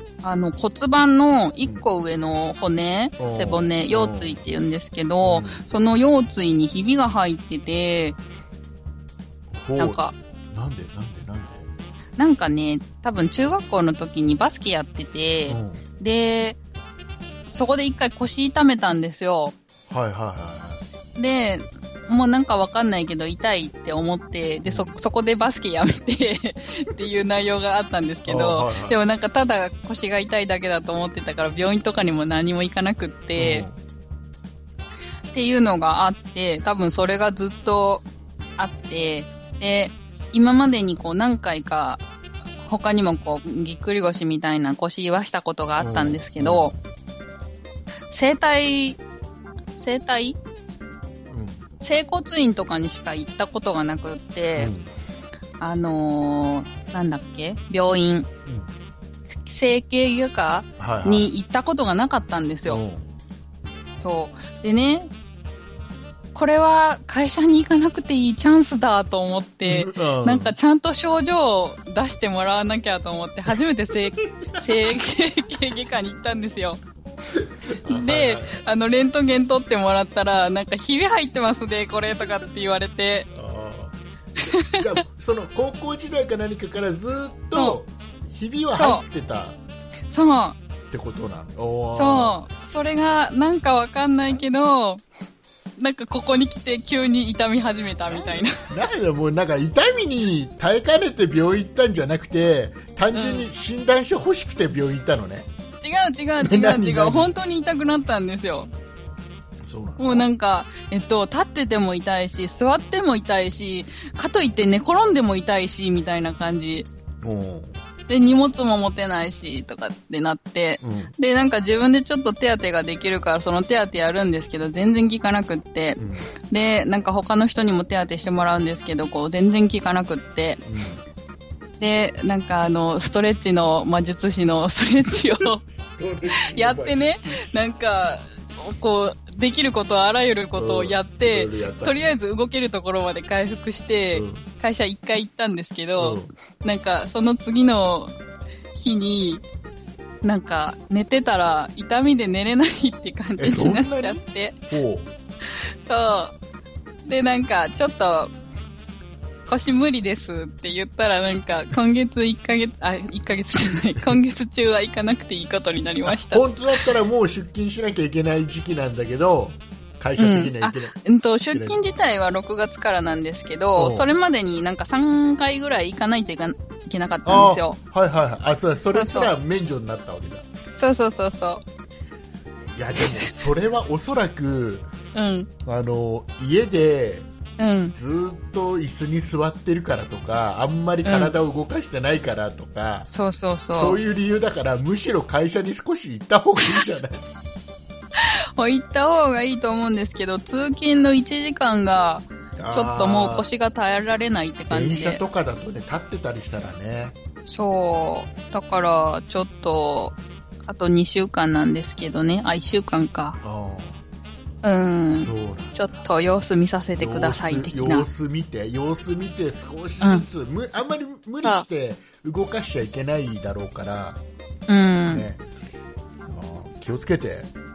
ん、あの骨盤の1個上の骨、うん背う骨、ん腰椎って言うんですけど、うその腰椎にひびが入ってて、ほう、なんか、なんで、なんで、なんなんかね、多分中学校の時にバスケやってで、てう、ん、で、そこで一回腰痛めたんですよ。はいはいはで、もうなんかわかんないけど痛いって思って、で、そ、そこでバスケやめて っていう内容があったんですけあど、はいはいでもなんかただ腰が痛いだけだと思ってたから病院とかにも何も行かなくっい。て、っていうのがあって、多分それがずっとあって、で、今までにこう何回か、他にもこう、ぎっくり腰みたいな腰言わしたことがあったんですけど、整体、整体うん、うん整骨院とかにしか行ったことがなくって、あのー、なんだっけ病院、うんうん整形外科はいはいに行ったことがなかったんですよ。うそう。でね、これは会社に行かなくていいチャンスだと思って、うなんかちゃんと症状を出してもらわなきゃと思って、初めて 整整形外科に行ったんですよ。で、あの、レントゲン取ってもらったら、なんかひび入ってますね、これとかって言われて、あーじゃあその高校時代か何かからずっとひびは入ってたっそう、てことなんだおーそう、それがなんかわかんないけど、なんかここに来て急に痛み始めたみたいな。 なんだもうなんか痛みに耐えかねて病院行ったんじゃなくて単純に診断書欲しくて病院行ったのね、違う違う違う何違う、何本当に痛くなったんですよ。そうなのもうなんか、えっと、立ってても痛いし、座っても痛いし、かといって寝転んでも痛いし、みたいな感じ。うんで、荷物も持てないし、とかってなって。うんで、なんか自分でちょっと手当てができるから、その手当てやるんですけど、全然効かなくってう。んで、なんか他の人にも手当てしてもらうんですけど、こう、全然効かなくって。で、なんかあの、ストレッチの魔術師の ストレッ チをうんやってね、なんか、こう、できること、あらゆることをやって、うんいろいろやったとりあえず動けるところまで回復して、うん会社一回行ったんですけうどん、なんかその次の日に、なんか寝てたら痛みで寝れないって感じえそんにななっにちゃって、ほそう。で、なんかちょっと、腰無理ですって言ったらなんか今月1ヶ月、あ、1ヶ月じゃない、 今月中は行かなくていいことになりましうた。本当だったらもう出勤しなきゃいけない時期なんだけど会社的にはいけない、うんと、出勤自体は6月からなんですけど、うんそれまでになんか3回ぐらい行かないといかいけなかったんあですよ。あはいはいはいあそうそれすら免除になったわけだそうそうそうそう。いやでもそれはおそらくうん。あの家でうん。ずっと椅子に座ってるからとかあんまり体を動かしてないからとか、そうそうそう。そういう理由だからむしろ会社に少し行った方がいいんじ ゃないもう行った方がいいと思うんですけど、通勤の1時間が、ちちょっともう腰が耐えられないって感電じ車で。とかだとね立ってたりしたらねそう。だから、ちょっと、あと2週間なんですけどね。あ、1週間か。あうん。そうなんちょっと様子見させてください的な様。子様子見て様子見て少しずつ、むあんまり無理して動かしちゃいけないだろうから、うん。ねあー気をつけて、ね、